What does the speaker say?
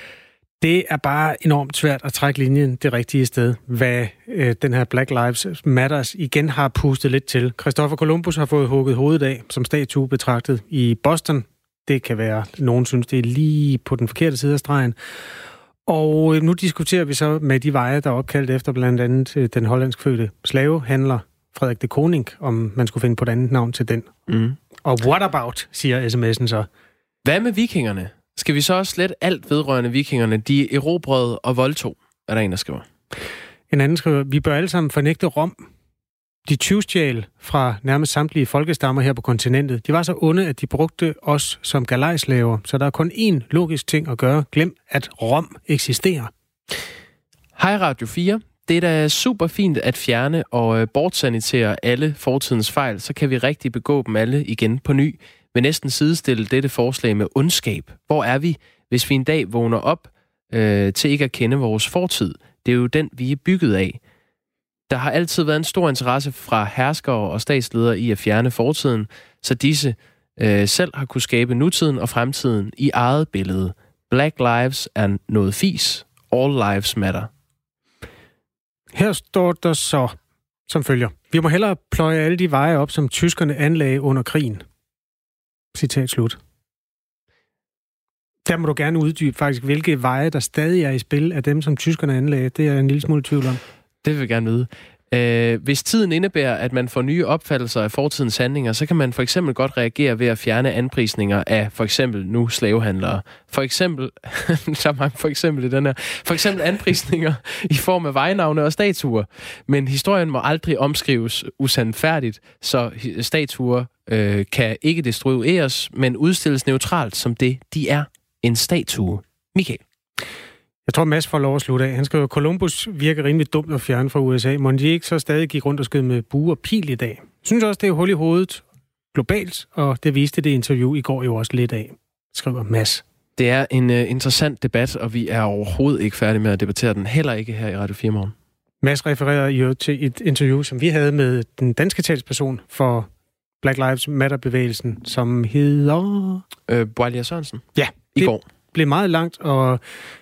Det er bare enormt svært at trække linjen det rigtige sted, hvad øh, den her Black Lives Matters igen har pustet lidt til. Christopher Columbus har fået hugget hovedet af som statue betragtet i Boston. Det kan være, nogen synes, det er lige på den forkerte side af stregen. Og øh, nu diskuterer vi så med de veje, der er opkaldt efter blandt andet øh, den hollandsk fødte slavehandler Frederik de Koning, om man skulle finde på et andet navn til den. Mm. Og what about, siger sms'en så. Hvad med vikingerne? Skal vi så også slet alt vedrørende vikingerne? De erobrede og voldtog, er der en, der skriver. En anden skriver, vi bør alle sammen fornægte Rom. De tyvstjal fra nærmest samtlige folkestammer her på kontinentet. De var så onde, at de brugte os som galejslaver. Så der er kun én logisk ting at gøre. Glem, at Rom eksisterer. Hej Radio 4. Det er da super fint at fjerne og øh, bortsanitere alle fortidens fejl, så kan vi rigtig begå dem alle igen på ny vil næsten sidestille dette forslag med ondskab. Hvor er vi, hvis vi en dag vågner op øh, til ikke at kende vores fortid? Det er jo den, vi er bygget af. Der har altid været en stor interesse fra herskere og statsledere i at fjerne fortiden, så disse øh, selv har kunne skabe nutiden og fremtiden i eget billede. Black lives er noget fis. All lives matter. Her står der så som følger. Vi må hellere pløje alle de veje op, som tyskerne anlagde under krigen. Citat slut. Der må du gerne uddybe faktisk, hvilke veje, der stadig er i spil af dem, som tyskerne anlagde. Det er jeg en lille smule tvivl om. Det vil jeg gerne vide. Øh, hvis tiden indebærer, at man får nye opfattelser af fortidens handlinger, så kan man for eksempel godt reagere ved at fjerne anprisninger af for eksempel nu slavehandlere. For eksempel, der er mange for eksempel i den her, for eksempel anprisninger i form af vejnavne og statuer. Men historien må aldrig omskrives usandfærdigt, så statuer øh, kan ikke destrueres, men udstilles neutralt som det, de er. En statue. Michael. Jeg tror, Mads får lov at slutte af. Han skriver, Columbus virker rimelig dumt at fjerne fra USA. Må de ikke så stadig gik rundt og skød med bue og pil i dag? Jeg synes også, det er hul i hovedet globalt, og det viste det interview i går jo også lidt af, skriver Mads. Det er en uh, interessant debat, og vi er overhovedet ikke færdige med at debattere den, heller ikke her i Radio 4 morgen. Mads refererer jo til et interview, som vi havde med den danske talsperson for Black Lives Matter-bevægelsen, som hedder... Øh, Boalia Sørensen. Ja, i går. blev meget langt, og